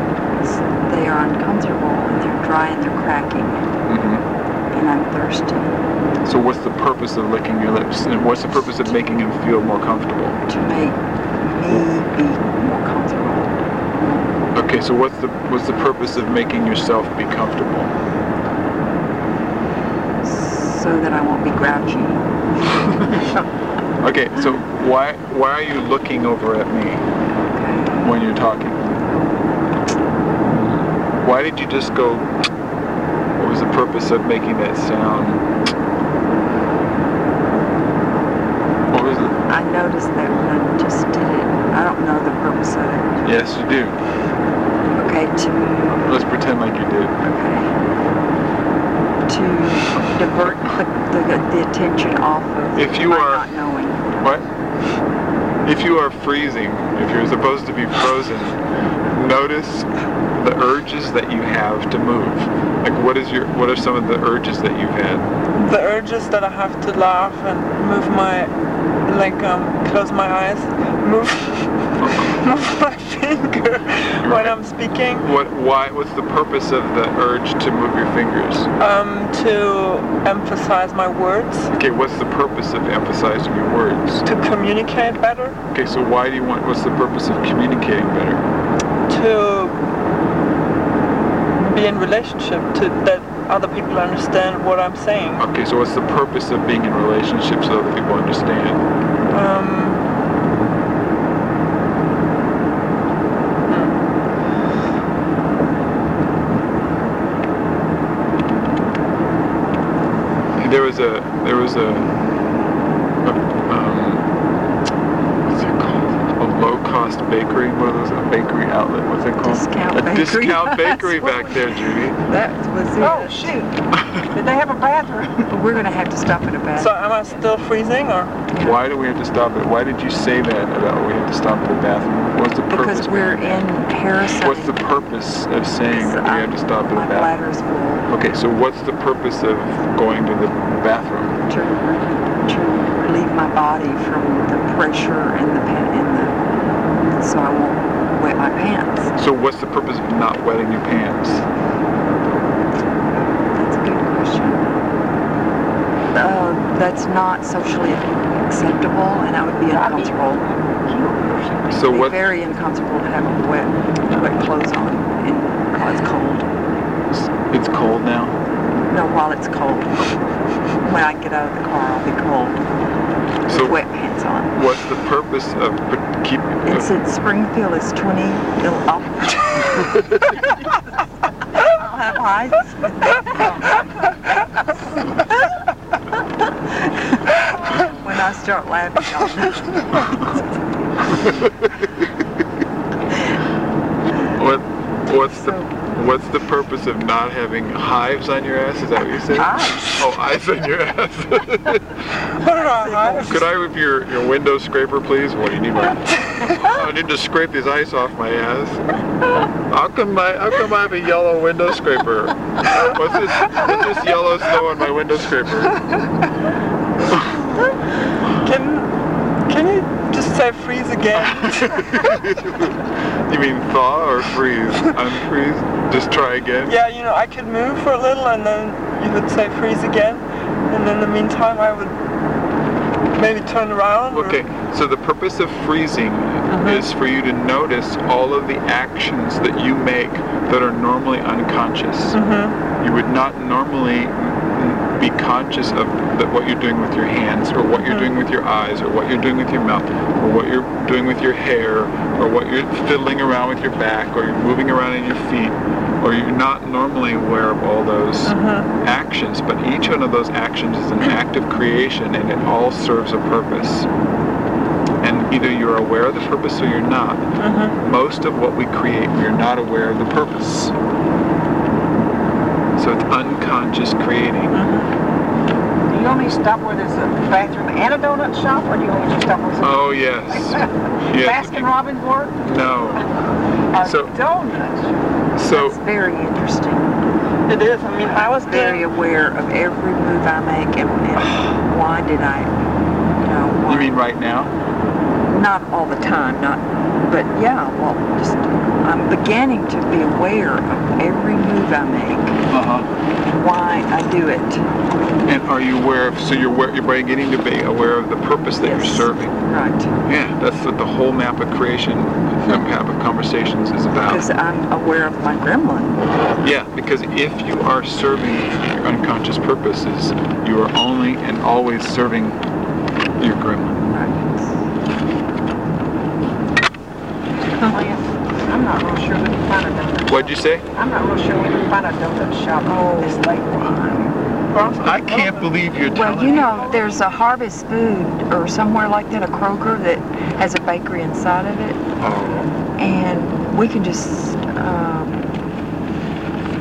They are uncomfortable and they're dry and they're cracking Mm-hmm. and I'm thirsty. So what's the purpose of licking your lips? And what's the purpose of making them feel more comfortable? To make me be more comfortable. Okay, so what's the what's the purpose of making yourself be comfortable? So that I won't be grouchy. Okay, so why why are you looking over at me Okay. when you're talking? Why did you just go? What was the purpose of making that sound? What was it? I noticed that when I just did it. I don't know the purpose of it. Yes, you do. Okay, to Let's pretend like you did. okay. To divert the, the, the attention off of If you are- not knowing. What? If you are freezing, if you're supposed to be frozen, notice the urges that you have to move. Like what is your what are some of the urges that you've had? The urges that I have to laugh and move my, like, um, close my eyes, move, move my finger when I'm speaking, What why what's the purpose of the urge to move your fingers? um, to emphasize my words, Okay, what's the purpose of emphasizing your words? to communicate better, Okay, so why do you want what's the purpose of communicating better? to be in relationship, to that other people understand what I'm saying. Okay, so what's the purpose of being in relationships so that people understand? Um, a there was a, a um, what's it called? A low cost bakery. What was a bakery outlet? What's it called? Discount a bakery. discount bakery back there, Judy. That was it. Oh, shoot. Did they have a bathroom? But we're gonna have to stop at a bathroom. so am I still freezing or? Why do we have to stop it? Why did you say that about we have to stop at the bathroom? What's the purpose? Because we're in behind that? Harrison. What's the purpose of saying that we have to stop at My the bathroom? bladder's full. Okay, so what's the purpose of going to the bathroom? To, to relieve my body from the pressure and the and the so I won't wet my pants. So what's the purpose of not wetting your pants? That's a good question. Uh, that's not socially acceptable, and I would be uncomfortable. So what? very uncomfortable to have wet, wet clothes on, and while it's cold. It's cold now. No, while it's cold. When I get out of the car, I'll be cold with So wet pants on. what's the purpose of pr- keep? It said Springfield is 20. It'll, I'll, have eyes. when I start laughing, I'll What? What's the? What's the purpose of not having hives on your ass? Is that what you said? Eyes. Oh, eyes on your ass. What are hives? Could I have your, your window scraper, please? What do you need? My, I need to scrape this ice off my ass. How come my How come I have a yellow window scraper? What's this? What's this yellow snow on my window scraper? Can can you just say freeze again? you mean thaw or freeze? Unfreeze? Just try again. yeah, you know, I could move for a little and then you would say freeze again. And in the meantime, I would maybe turn around. or- Okay, so the purpose of freezing is for you to notice all of the actions that you make that are normally unconscious. Mhm. You would not normally be conscious of that what you're doing with your hands or what you're mm-hmm. doing with your eyes or what you're doing with your mouth or what you're doing with your hair or what you're fiddling around with your back or you're moving around in your feet or you're not normally aware of all those uh-huh. actions but each one of those actions is an act of creation and it all serves a purpose. And either you're aware of the purpose or you're not. Uh-huh. Most of what we create we're not aware of the purpose so it's unconscious creating mm-hmm. Do you want me to stop where there's a bathroom and a donut shop, or do you want me to stop where there's a oh yes yes if Baskin Robbins work? no A So- donut shop. so It's very interesting. It is. I mean, I was Very being aware of every move I make and, and why did I, you know, why, you mean right now not all the time, not, but yeah, well, just, I'm beginning to be aware of every move I make, uh-huh why I do it. and are you aware of so you're aware, you're beginning to be aware of the purpose that Yes. you're serving Right. yeah that's what the whole map of creation the map of conversations is about Because I'm aware of my gremlin. Yeah, because if you are serving your unconscious purposes, you are only and always serving your gremlin. I'm not real sure we can find a donut shop. What'd you say? I'm not real sure we can find a donut shop this late. I can't believe you're telling Well, telling you me. know, there's a Harvest Food or somewhere like that, a Kroger that has a bakery inside of it, Oh, and we can just. Um,